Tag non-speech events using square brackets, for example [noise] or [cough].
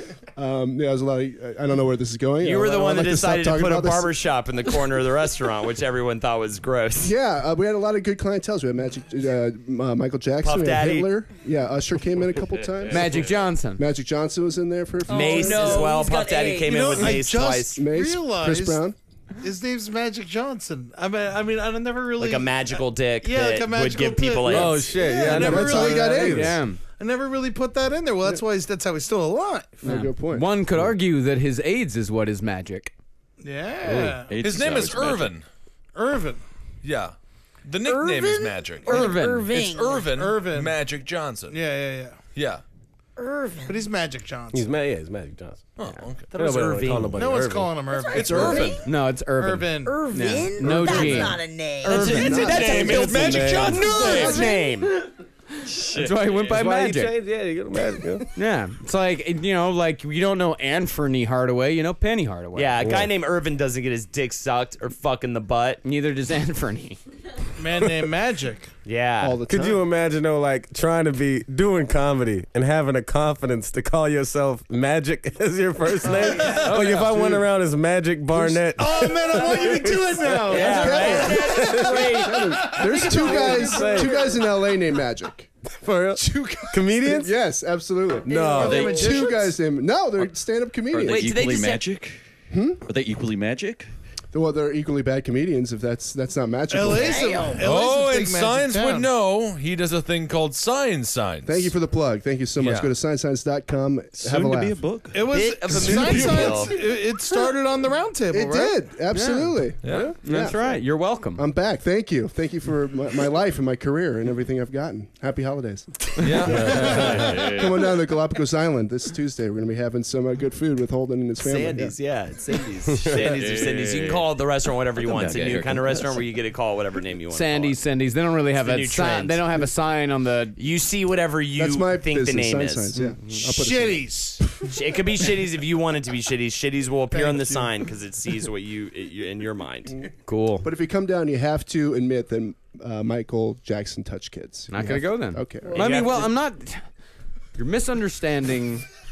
um, yeah, there's a lot. Of, I don't know where this is going. You were the one that decided to put a barber. barber shop in the corner of the restaurant, which everyone thought was [laughs] gross. Yeah, uh, we had a lot of good clientele. We had Magic, uh, M- uh, Michael Jackson, Puff we had Daddy. Hitler. Yeah, Usher came in a couple times. Magic Johnson. Magic Johnson was in there for a few Oh, Mace minutes. as no, well. he's Puff got Daddy AIDS. came You know, in with I Mace just- twice. Mace, Chris Realized- Brown. His name's Magic Johnson. I mean, I mean, I never really, like a magical dick yeah, like that a would magical give people dick. AIDS. Oh, shit! Yeah, I never that's how really he got AIDS. Damn. I never really put that in there. Well, that's why he's, that's how he's still alive. No, good point. One could argue that his AIDS is what is magic. Yeah, AIDS His name how is it's measured. Irvin. Irvin. Yeah. The nickname is Irvin? Magic. Irvin. It's Irving. Irvin. Irvin. Magic Johnson. Yeah, yeah, yeah. Yeah. Irvin. But he's Magic Johnson. He's mad. Yeah, he's Magic Johnson. Oh, okay. Nobody wanna call nobody No one's Irvin. calling him Irvin. It's Irvin. No, it's Irvin. Irvin. Irvin? No That's G. not a name. It's a name. It's Magic Johnson. His name. That's why he went by That's why he Magic. changed- Yeah, you go to Magic. yeah. [laughs] Yeah, it's like you know, like you don't know Anthony Hardaway, you know Penny Hardaway. Yeah, a guy named Irvin doesn't get his dick sucked or fuck in the butt. neither does Anthony. Man named Magic. Yeah. all the time. Could you imagine though, like trying to be doing comedy and having the confidence to call yourself Magic [laughs] as your first name? like if I went around as Magic Barnett, Oh man, I want you to do it now. Yeah, right? There's two guys, Insane. two guys in LA named Magic. [laughs] for real. Two guys. [laughs] comedians? Yes, absolutely. No, Are they- two guys named. No, they're stand-up Are comedians. they Wait, do they equally just have- magic? Hmm? Are they equally magic? Well, they're equally bad comedians. If that's that's not magical. LA's a, Damn. LA's Oh, a big and magic Signs town. would know. He does a thing called Sign Signs. Thank you for the plug. Thank you so much. Yeah. Go to science.com. Soon Have a to laugh. be a book. It was Bit of a Signs- movie Signs- deal. It, it started on the round table. It right? did. Absolutely. Yeah. That's right. You're welcome. I'm back. Thank you. Thank you for my, my life and my career and everything I've gotten. Happy holidays. Yeah. Come on down to Galapagos Island this Tuesday. We're going to be having some uh, good food with Holden and his family. Sandy's, yeah, it's [laughs] Sandy's. Sandy's or Cindy's. You can call the restaurant whatever you want. It's a that new guy. kind of restaurant where you get to call whatever name you want. Sandy, Cindy's. They don't really have the a new sign. trend. They don't have a sign on the. You see whatever you That's my think business. the name Sign is. Signs, yeah. I'll put it- Shitties. It could be shitties if you want it to be shitties. Shitties will appear on the Thank you. sign because it sees what you it, you- in your mind. Cool. But if you come down, you have to admit that uh, Michael Jackson touched kids. You not gonna have- go then. Okay. all right. I You mean, have well, to- I'm not. You're misunderstanding